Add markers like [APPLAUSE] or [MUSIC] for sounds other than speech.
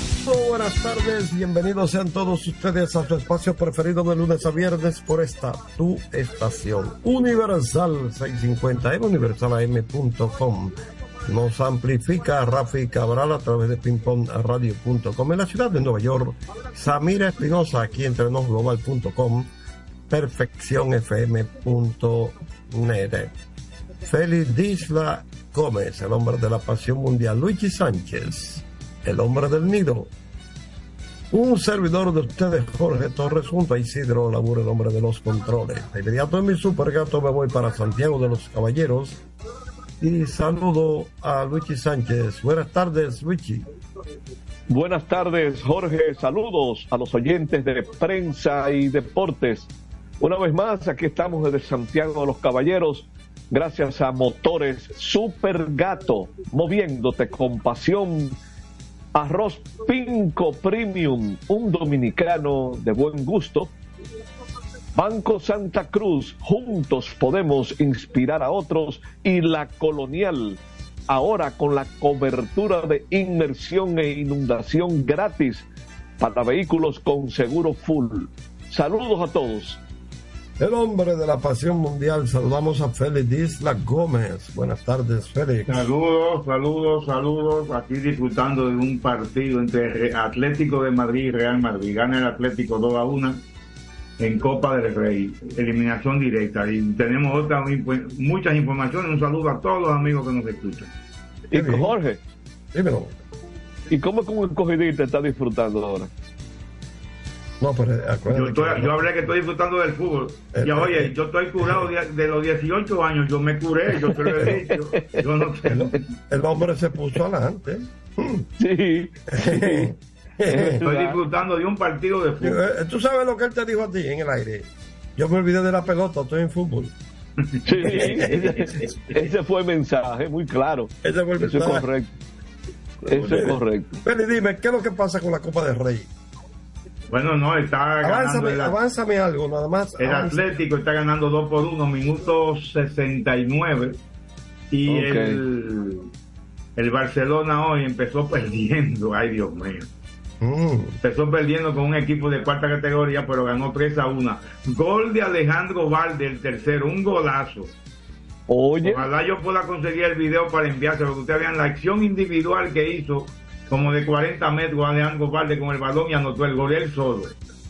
Buenas tardes, bienvenidos sean todos ustedes a su espacio preferido de lunes a viernes por esta tu estación Universal 650 en universalam.com. Nos amplifica Rafi Cabral a través de pingpongradio.com en la ciudad de Nueva York. Samira Espinosa aquí entre global.com. Perfeccionfm.net. Félix Disla Gómez, el hombre de la pasión mundial. Luigi Sánchez, el hombre del nido. Un servidor de ustedes, Jorge Torres, junto a Isidro Labur, el hombre de los controles. De inmediato en mi supergato me voy para Santiago de los Caballeros y saludo a Luigi Sánchez. Buenas tardes, Luigi. Buenas tardes, Jorge. Saludos a los oyentes de prensa y deportes. Una vez más, aquí estamos desde Santiago de los Caballeros, gracias a Motores Super Gato, moviéndote con pasión. Arroz Pinco Premium, un dominicano de buen gusto. Banco Santa Cruz, juntos podemos inspirar a otros. Y la Colonial, ahora con la cobertura de inmersión e inundación gratis para vehículos con seguro full. Saludos a todos. El hombre de la pasión mundial, saludamos a Félix Isla Gómez. Buenas tardes, Félix. Saludos, saludos, saludos. Aquí disfrutando de un partido entre Atlético de Madrid y Real Madrid. Gana el Atlético 2 a 1 en Copa del Rey, eliminación directa. Y tenemos otras muchas informaciones. Un saludo a todos los amigos que nos escuchan. Y Jorge, dímelo. ¿Y cómo con el cogidita está disfrutando ahora? No, pero yo, yo, hablé que estoy disfrutando del fútbol. y Eh, oye, eh, yo estoy curado de, de los 18 años, yo me curé, yo te lo he dicho. Yo no sé. el, el hombre se puso adelante. Sí. Estoy disfrutando de un partido de fútbol. Eh, Tú sabes lo que él te dijo a ti en el aire. Yo me olvidé de la pelota, estoy en fútbol. Sí, ese, ese fue el mensaje, muy claro. Ese fue el Eso es mensaje. correcto. Eso es correcto. Feli, dime, ¿qué es lo que pasa con la Copa del Rey? Bueno, no, está ganando Avánzame, el, avánzame algo, nada más. el. Atlético, está ganando 2 por 1, minuto 69. Y Ok. el, el Barcelona hoy empezó perdiendo. [LAUGHS] Ay, Dios mío. Mm. Empezó perdiendo con un equipo de cuarta categoría, pero ganó 3 a 1. Gol de Alejandro Valde, el tercero, un golazo. Oye, Ojalá yo pueda conseguir el video para enviárselo, que ustedes vean la acción individual que hizo, como de 40 metros Alejandro Valde con el balón y anotó el gol él solo.